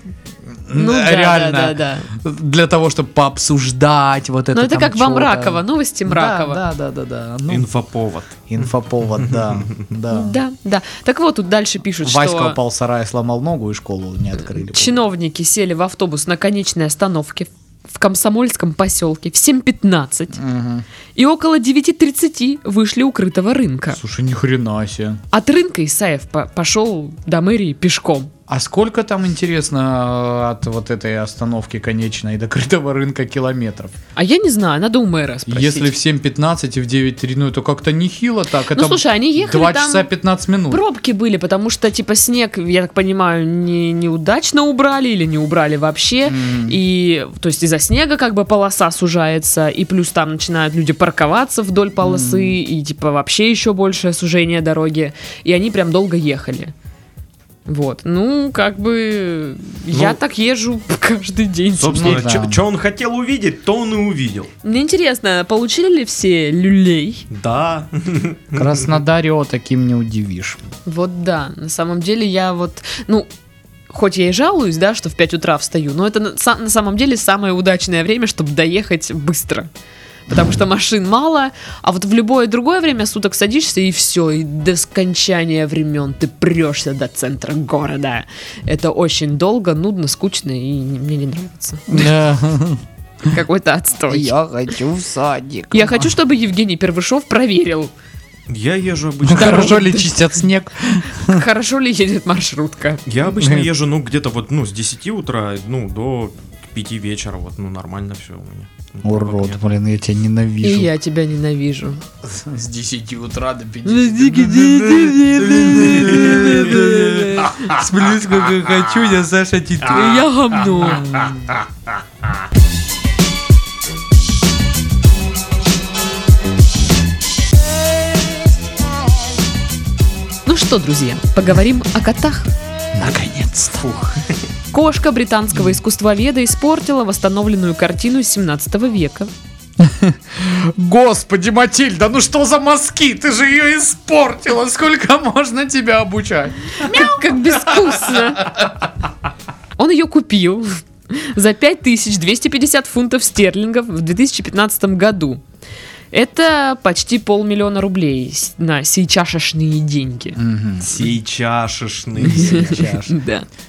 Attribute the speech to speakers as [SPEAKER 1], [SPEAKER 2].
[SPEAKER 1] Ну да,
[SPEAKER 2] реально
[SPEAKER 1] да, да, да.
[SPEAKER 2] для того, чтобы пообсуждать вот это.
[SPEAKER 1] Но это
[SPEAKER 2] там
[SPEAKER 1] как ну, вам
[SPEAKER 2] чё-то.
[SPEAKER 1] Ракова, новости Мракова.
[SPEAKER 2] Да, да, да, да. да. Ну,
[SPEAKER 3] Инфоповод.
[SPEAKER 2] инфоповод, да, да.
[SPEAKER 1] Да, да. Так вот, тут дальше пишут,
[SPEAKER 2] Васька
[SPEAKER 1] что
[SPEAKER 2] упал с сарая, сломал ногу и школу не открыли.
[SPEAKER 1] чиновники сели в автобус на конечной остановке в комсомольском поселке в 7.15
[SPEAKER 2] Мгм.
[SPEAKER 1] и около 9.30 вышли укрытого рынка.
[SPEAKER 2] Слушай, ни хрена себе.
[SPEAKER 1] От рынка Исаев по- пошел до мэрии пешком.
[SPEAKER 2] А сколько там, интересно, от вот этой остановки конечной до крытого рынка километров?
[SPEAKER 1] А я не знаю, надо у мэра спросить.
[SPEAKER 2] Если в 7.15 и в 9.3, ну это как-то нехило так. Это
[SPEAKER 1] Ну, слушай, они ехали
[SPEAKER 2] 2
[SPEAKER 1] там
[SPEAKER 2] часа 15 минут.
[SPEAKER 1] Пробки были, потому что, типа, снег, я так понимаю, не, неудачно убрали или не убрали вообще. И, то есть, из-за снега как бы полоса сужается, и плюс там начинают люди парковаться вдоль полосы, и, типа, вообще еще большее сужение дороги. И они прям долго ехали. Вот, ну, как бы, я
[SPEAKER 2] Ну,
[SPEAKER 1] так езжу каждый день.
[SPEAKER 3] Собственно,
[SPEAKER 2] Ну да.
[SPEAKER 3] что он хотел увидеть, то он и увидел.
[SPEAKER 1] Мне интересно, получили ли все люлей?
[SPEAKER 3] Да.
[SPEAKER 2] Краснодарио таким не удивишь.
[SPEAKER 1] Вот да, на самом деле я вот, ну, хоть я и жалуюсь, да, что в 5 утра встаю, но это на, са- на самом деле самое удачное время, чтобы доехать быстро. Потому что машин мало, а вот в любое другое время суток садишься и все, и до скончания времен ты прешься до центра города. Это очень долго, нудно, скучно и не- мне не нравится. Какой-то отстой. Я,
[SPEAKER 2] хочу в садик.
[SPEAKER 1] хочу, чтобы Евгений Первышов проверил,
[SPEAKER 3] Я
[SPEAKER 2] Ну,
[SPEAKER 3] езжу обычно.
[SPEAKER 2] Хорошо ли чистят снег?
[SPEAKER 1] хорошо ли едет маршрутка.
[SPEAKER 3] Я обычно езжу, ну, где-то вот, ну, с 10 утра, ну, до 5 вечера, вот, ну, нормально все у меня. Пробок
[SPEAKER 2] Урод,
[SPEAKER 3] нет.
[SPEAKER 2] блин, я тебя
[SPEAKER 1] И
[SPEAKER 2] ненавижу.
[SPEAKER 1] я тебя ненавижу.
[SPEAKER 2] С 10 утра до 5.
[SPEAKER 1] Я
[SPEAKER 2] Сплю сколько хочу, я Саша Титов.
[SPEAKER 1] говно. Ну что, друзья, поговорим о котах.
[SPEAKER 2] Наконец-то.
[SPEAKER 1] Кошка британского искусствоведа испортила восстановленную картину 17 века.
[SPEAKER 2] Господи, Матильда, ну что за мазки? Ты же ее испортила. Сколько можно тебя обучать?
[SPEAKER 1] Как, как безвкусно. Он ее купил за 5250 фунтов стерлингов в 2015 году. Это почти полмиллиона рублей с- на сейчашешные деньги.
[SPEAKER 2] Мгм.
[SPEAKER 3] Сейчашешный.
[SPEAKER 1] Да.